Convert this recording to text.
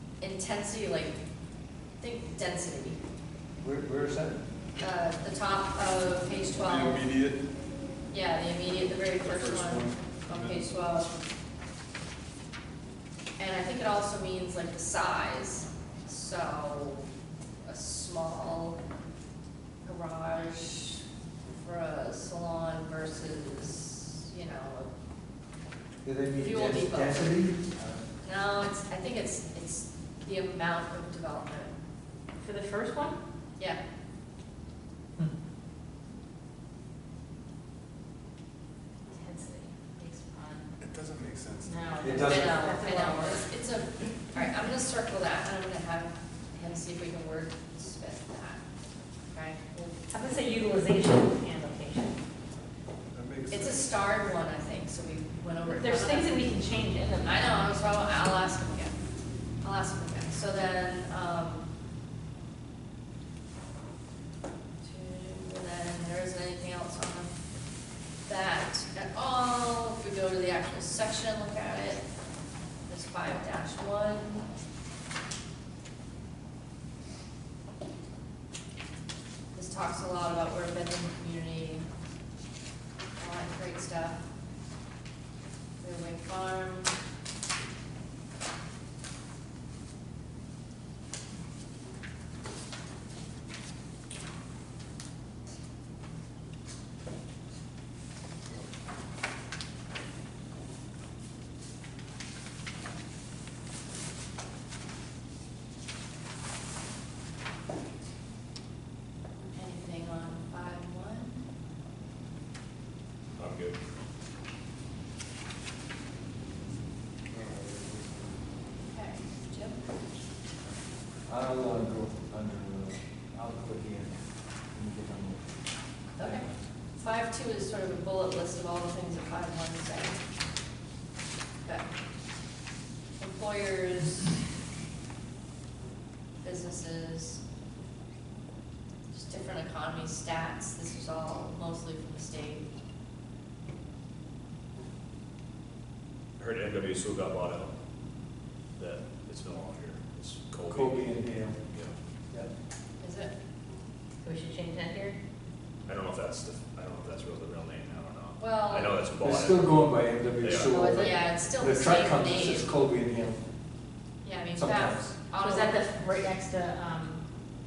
Intensity, like, think density, Where, where is that? uh, the top of page twelve. The immediate, Yeah, the immediate, the very The first first one, one. on page twelve. And I think it also means like the size, so a small garage for a salon versus, you know, a Do they mean Fuel dens- depot. density? Uh, No, it's, I think it's, it's the amount of development, For the first one? yeah. Intensity, based on, it doesn't make sense. no. It I know, doesn't- I know, That's it's, it's a, all right, I'm gonna circle that, and I'm gonna have him see if we can word spit that, okay? a lot. How about say utilization and location? That makes It's a sense. starred one, I think, so we went over. it. There's things that we can change in them. I know, I was wrong, I'll ask him again, I'll ask him again, so then, um. two, And then there isn't anything else on that at all, if we go to the actual section and look at it, there's five dash one. This talks a lot about where Bedlam community, all that great stuff. Railway Farm. Anything on five one? I'm good. Okay, Jim? I'll, uh, go under, uh, I'll click here. Let me get on the- Okay. Five two is sort of a bullet list of all the things that five one is saying. Okay. Employers, businesses, just different economy stats, this is all mostly from the state. I Heard NW Sue got bought out, that it's no longer, it's Colby. Kobe and Hale. Yeah. Yep. Is it? So we should change that here? I don't know if that's the, I don't know if that's real, the real name, I don't know. Well. I know it's They're still bought. going by MW They are. Sewell. but Oh, Yeah, it's still the The truck same company name. says Kobe and Hale. Yeah, I mean, that, Sometimes. Oh, auto. is that the, right next to, um,